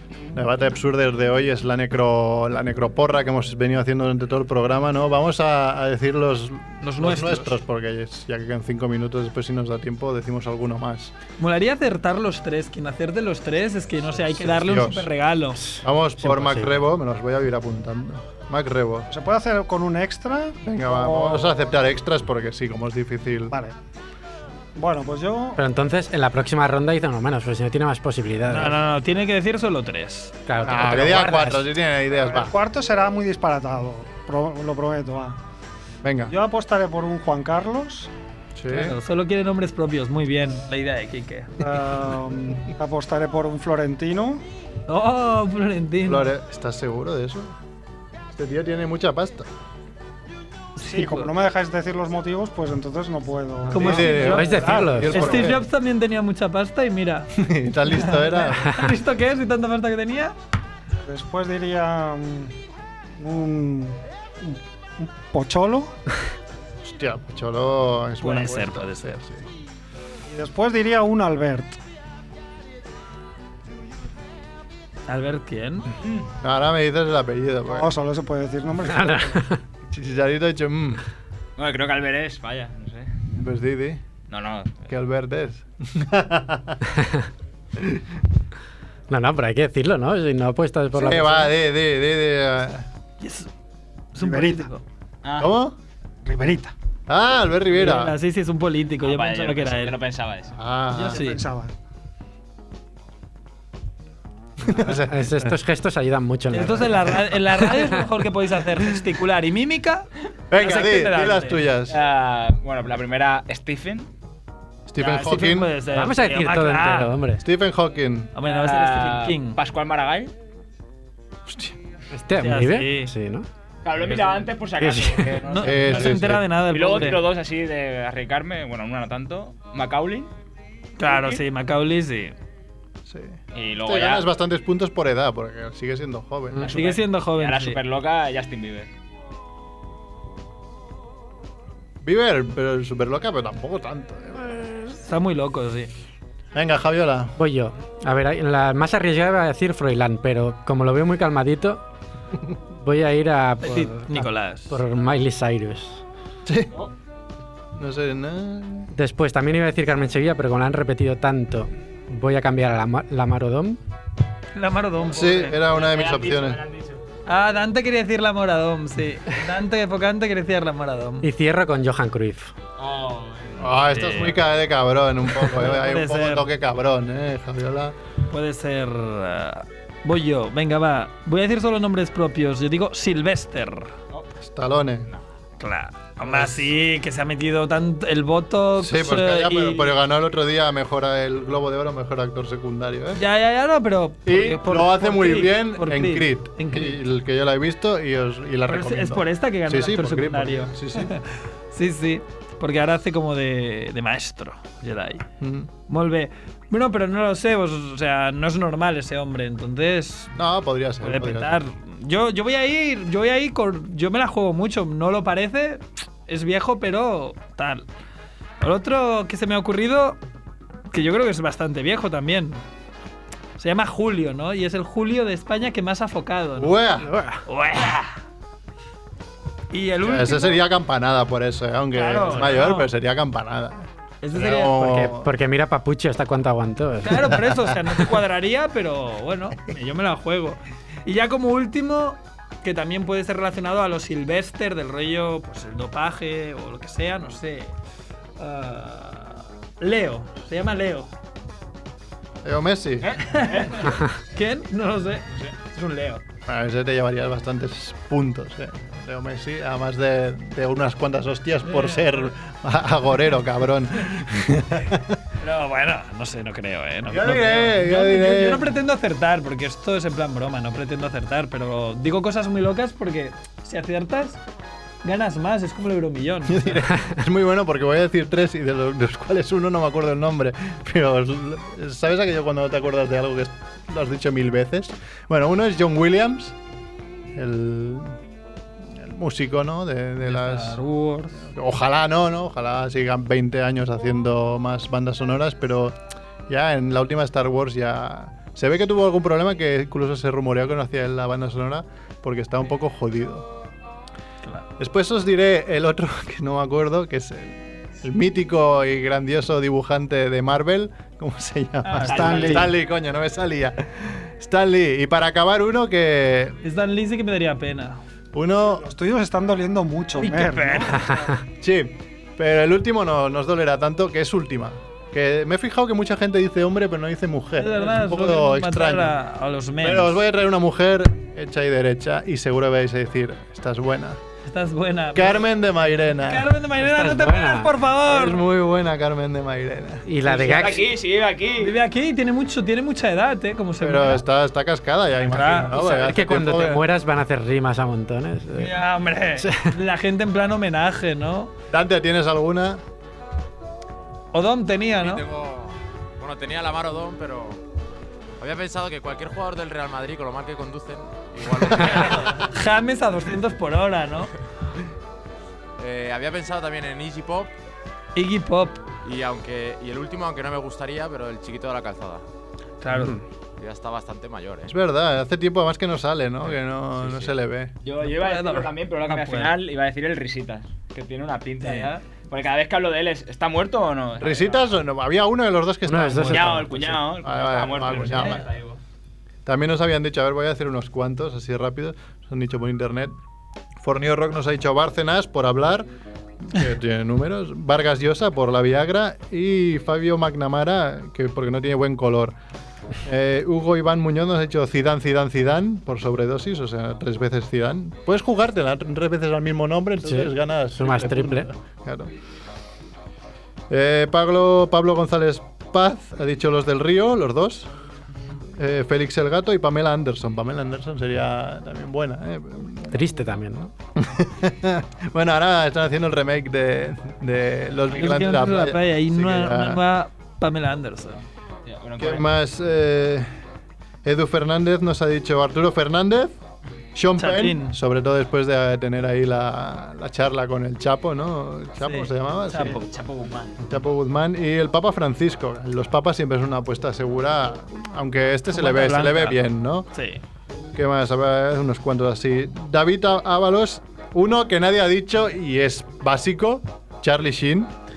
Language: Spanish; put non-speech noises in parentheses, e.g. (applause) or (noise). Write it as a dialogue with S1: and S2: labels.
S1: Da debate absurdo de hoy es la, necro, la necroporra que hemos venido haciendo durante todo el programa, ¿no? Vamos a, a decir los,
S2: los, nuestros.
S1: nuestros porque es, ya que en cinco minutos después, si nos da tiempo, decimos alguno más.
S2: Molaría acertar los tres. Quien acerte los tres es que, no sé, hay que darle Dios. un super regalo.
S1: Vamos por MacRebo, me los voy a ir apuntando. MacRebo.
S3: ¿Se puede hacer con un extra?
S1: Venga, va, o... vamos a aceptar extras porque sí, como es difícil.
S3: Vale. Bueno, pues yo.
S4: Pero entonces en la próxima ronda hizo uno menos, pues si no tiene más posibilidades.
S2: No, no, no, tiene que decir solo tres.
S1: Claro, ah, que diga cuatro, si tiene ideas, va.
S3: El cuarto será muy disparatado, pro lo prometo, va.
S1: Venga.
S3: Yo apostaré por un Juan Carlos.
S2: Sí. Claro, solo quiere nombres propios, muy bien, la idea de Kike.
S1: (laughs)
S3: Um, apostaré por un Florentino.
S2: ¡Oh, Florentino!
S1: Flore ¿Estás seguro de eso? Este tío tiene mucha pasta.
S3: Sí,
S1: pues.
S3: como no me dejáis decir los motivos, pues entonces no puedo.
S2: Como Steve
S4: Jobs. decirlos.
S1: Este
S2: Steve Jobs también tenía mucha pasta y mira.
S1: (laughs) y tan listo era.
S2: ¿Tan (laughs) listo que es y tanta pasta que tenía?
S3: Después diría un, un pocholo.
S1: Hostia, pocholo es
S2: Puede
S1: buena
S2: ser,
S1: cuesta.
S2: puede ser. Sí.
S3: Y después diría un Albert.
S2: ¿Albert quién?
S1: (laughs) Ahora me dices el apellido. Porque...
S3: No, solo se puede decir
S4: (laughs)
S3: nombres.
S1: Chicharito ha dicho, mmm.
S5: Bueno, creo que Albert es, vaya, no sé.
S1: Pues Didi.
S5: No, no.
S1: Que
S3: (laughs)
S1: Albert es.
S4: no, no, pero hay que decirlo, ¿no? Si no apuestas por
S1: sí,
S4: la.
S1: va, de, de, de. de
S2: uh... yes. Es un político.
S1: Ah. ¿Cómo?
S3: Riverita.
S1: Ah, Albert Rivera. Rivera.
S2: Sí, sí, es un político. Ah, yo vaya, pensaba
S5: yo
S2: que era
S5: pensé,
S2: él.
S5: Yo no pensaba eso.
S1: Ah,
S2: yo sí.
S3: pensaba.
S4: Es, estos gestos ayudan mucho. En
S2: Entonces, en la, ra en la radio es mejor que podéis
S5: (laughs)
S2: hacer gesticular y mímica.
S1: Venga, no sé di, di las tuyas.
S5: Uh, bueno, la primera, Stephen.
S1: Stephen uh, Hawking.
S4: Stephen Vamos a decir Pero todo entero, ah. hombre.
S1: Stephen Hawking.
S2: Hombre, no va a
S3: Ah.
S2: ser Stephen King.
S5: Ah, Pascual Maragall.
S4: Hostia. Este vive. Sí. sí, ¿no?
S5: Claro, lo he mirado antes por si acaso.
S2: Sí, sí. No, no, se entera de nada.
S5: Y luego tiro dos así de arriesgarme. Bueno, una no tanto. Macaulay.
S2: Claro, sí, Macaulay sí.
S1: Sí.
S5: Y luego
S1: Te
S5: ya-
S1: ganas bastantes puntos por edad, porque sigue siendo joven.
S2: Sigue siendo joven.
S5: Era
S2: sí.
S5: súper loca Justin Bieber.
S1: Bieber, pero súper loca, pero tampoco tanto. ¿eh?
S2: Está muy loco, sí.
S1: Venga, Javiola.
S4: Voy yo. A ver, ahí- la más arriesgada iba a decir Froilán, pero como lo veo muy calmadito, voy a ir
S2: (laughs)
S4: a por,
S2: Decid Nicolás.
S4: a- por Miley Cyrus.
S1: Sí. No sé, nada.
S4: Después también iba a decir Carmen Sevilla, pero como la han repetido tanto, voy a cambiar a la, Ma- la Marodom.
S2: La Marodom.
S1: Sí, era una de mis opciones.
S2: Ah, Dante quería decir la Moradom,
S1: (laughs)
S2: sí. Dante Focante quería decir la Moradom.
S4: Y cierro con Johan Cruyff.
S1: Ah, esto es muy ca- de cabrón, un poco. ¿eh? Hay
S2: Oh, eh. Puede
S1: un poco de
S2: ser.
S1: toque cabrón, eh, Javiola.
S2: Puede ser. ah, voy yo, venga, va. Voy a decir solo nombres propios. Yo digo Sylvester.
S1: Oh. Stallone.
S2: Claro. Hombre, sí, que se ha metido tanto el voto.
S1: Sí, pues
S2: eh,
S1: calla,
S2: y-
S1: pero, pero ganó el otro día mejor el Globo de Oro, mejor actor secundario, ¿eh?
S2: Ya, ya, ya, no, pero.
S1: Y
S2: por-
S1: lo hace
S2: por
S1: muy
S2: Creed,
S1: bien
S2: por
S1: en Creed.
S2: En Creed.
S1: Y el que yo la he visto y, os, y la
S2: Pero es-
S1: recomiendo.
S2: es por esta que ganó
S1: sí,
S2: el
S1: sí,
S2: actor
S1: por Creed, por
S2: secundario.
S1: Creed. Sí, sí.
S2: (laughs) Sí, sí. Porque ahora hace como de, de maestro, Jedi.
S1: Mm.
S2: Molt bé. Bueno, pero no lo sé, vos- o sea, no es normal ese hombre, entonces
S1: No, podría ser.
S2: puede
S1: podría
S2: petar.
S1: ser.
S2: Yo, yo voy a ir, yo voy a ir, con- yo me la juego mucho, no lo parece, es viejo, pero tal. El otro que se me ha ocurrido, que yo creo que es bastante viejo también, se llama Julio, ¿no? Y es el Julio de España que más ha focado, ¿no?
S1: Ué.
S2: Ué. Y el último...
S1: Ese sería campanada por eso, ¿eh? aunque
S2: Claro,
S1: es mayor,
S2: claro.
S1: pero sería campanada.
S2: Ese sería-
S1: Pero-
S4: Porque, porque mira Papucho hasta cuánto aguantó.
S2: Claro, por eso, o sea, no te cuadraría, pero bueno, yo me la juego. Y ya como último, que también puede ser relacionado a los Sylvester del rollo, pues el dopaje o lo que sea, no sé. Ah, Leo, se llama Leo.
S1: Leo Messi.
S5: Eh,
S1: (laughs)
S2: ¿Quién? No lo sé. Es un Leo.
S1: Bueno, ese te llevarías bastantes puntos, ¿eh? Leo Messi, además de, de unas cuantas hostias por ser a- agorero, cabrón.
S2: No, bueno, no sé, no creo, ¿eh? No,
S1: Yo
S2: no
S1: diré,
S2: creo.
S1: yo diré.
S2: yo no pretendo acertar, porque esto es en plan broma, no pretendo acertar, pero digo cosas muy locas porque si aciertas, ganas más, es como el
S1: (laughs)
S2: euromillón.
S1: es muy bueno porque voy a decir tres y de los, de los cuales uno no me acuerdo el nombre. Pero es- ¿sabes aquello cuando no te acuerdas de algo que es- lo has dicho mil veces? Bueno, uno es John Williams, el, el músico, ¿no? De, de las...
S2: Star Wars.
S1: Ojalá no, ¿no? Ojalá sigan 20 años haciendo más bandas sonoras, pero ya en la última Star Wars ya Se ve que tuvo algún problema que incluso se rumoreó que no hacía en la banda sonora porque estaba un poco jodido. Después os diré el otro (laughs) que no me acuerdo, que es el, el mítico y grandioso dibujante de Marvel. ¿Cómo se llama?
S2: Ah, Stan Lee.
S1: Stan Lee, coño, no me salía. Stan Lee. Y para acabar, uno que.
S2: Stan Lee sí que me daría pena.
S1: Uno.
S3: Los tuyos están doliendo mucho,
S2: Uy, qué
S3: Mer, ¿no?
S1: (laughs)
S4: (laughs)
S1: sí, pero el último no nos dolerá tanto, que es última. Que me he fijado que mucha gente dice hombre, pero no dice mujer.
S2: Es verdad,
S1: un
S2: es lo
S1: poco
S2: que matar
S1: extraño.
S2: a- a los memes.
S1: Pero os voy a traer una mujer hecha y derecha y seguro vais a decir, estás buena.
S2: Estás buena.
S1: Carmen de Mairena.
S2: Carmen de Mairena, no te pares, por favor.
S1: Es muy buena Carmen de Mairena.
S4: Y
S2: la de Vive Gax.
S5: aquí, sí, vive aquí.
S2: Vive aquí, tiene, mucho, tiene mucha edad, ¿eh? Como se
S1: Pero
S2: muera.
S1: está, está cascada ya, imagino. ¿no?
S4: Y
S1: Porque
S4: saber
S1: hace
S4: que cuando
S1: tiempo
S4: te
S1: que-
S4: mueras van a hacer rimas a montones. eh.
S2: Ya, hombre. La gente en plan homenaje, ¿no?
S1: Dante, ¿tienes alguna?
S2: Odom tenía,
S6: Yo
S2: ¿no?
S6: tengo- Bueno, tenía la Maro Odom, pero había pensado que cualquier jugador del Real Madrid, con lo mal que conducen,
S2: (laughs)
S6: igual.
S2: James a 200 por hora, ¿no?
S6: Eh, había pensado también en Iggy Pop
S2: Iggy Pop.
S6: y, aunque, y el último, aunque no me gustaría, pero el chiquito de la calzada.
S2: Claro.
S6: Ya está bastante mayor, ¿eh?
S1: Es verdad, hace tiempo además que no sale, ¿no? Que no, no se le ve.
S5: Yo, yo iba a decirlo
S2: Bueno,
S5: también, pero ahora que
S2: no
S5: al
S2: puede.
S5: final iba a decir el Risitas, que tiene una pinta
S2: Sí.
S5: ya. Porque cada vez que hablo de él, es- ¿está muerto o no?
S1: ¿Risitas o no? Había uno de los dos que
S5: Uno de
S1: estaba
S5: los dos
S1: muerto.
S5: estaba- El cuñado, el cuñado, el cuñado
S1: Vale,
S4: eh,
S1: vale,
S5: estaba muerto,
S1: vale,
S5: el
S1: cuñado,
S5: cuñado
S1: vale. También nos habían dicho, a ver, voy a hacer unos cuantos así rápidos. Nos han dicho por internet. Fornio Rock nos ha dicho Bárcenas por hablar,
S5: (laughs)
S1: que tiene números. Vargas Llosa por la Viagra. Y Fabio McNamara, que porque no tiene buen color. Eh, Hugo Iván Muñoz nos ha dicho Zidane, Zidane, Zidane por sobredosis, o sea, tres veces Zidane. Puedes jugártela tres veces al mismo nombre, entonces
S4: Sí.
S1: ganas.
S4: Sumas triple.
S1: puntos. Claro. Eh, Pablo, Pablo González Paz ha dicho los del Río, los dos. Eh, Félix el Gato y Pamela Anderson. Pamela Anderson sería también buena. ¿eh?
S4: Triste también, ¿no?
S1: (laughs) Bueno, ahora están haciendo el remake de, de Los Migrantes de la Playa.
S2: Y
S1: así que
S2: una,
S1: ya-
S2: una nueva Pamela Anderson.
S1: ¿Qué más? Eh, Edu Fernández nos ha dicho Arturo Fernández. Sean
S2: Chapín.
S1: Penn, sobre todo después de tener ahí la, la charla con el Chapo, ¿no? ¿Chapo se llamaba? Sí.
S5: Chapo, Chapo Guzmán.
S1: Chapo Guzmán y el Papa Francisco. Los papas siempre es una apuesta segura, aunque este se
S2: Como
S1: le ve,
S2: Blanca.
S1: se le ve bien, ¿no?
S2: Sí.
S1: ¿Qué más? A ver, unos cuantos así. David Á- Ábalos, uno que nadie ha dicho y es básico, Charlie Sheen,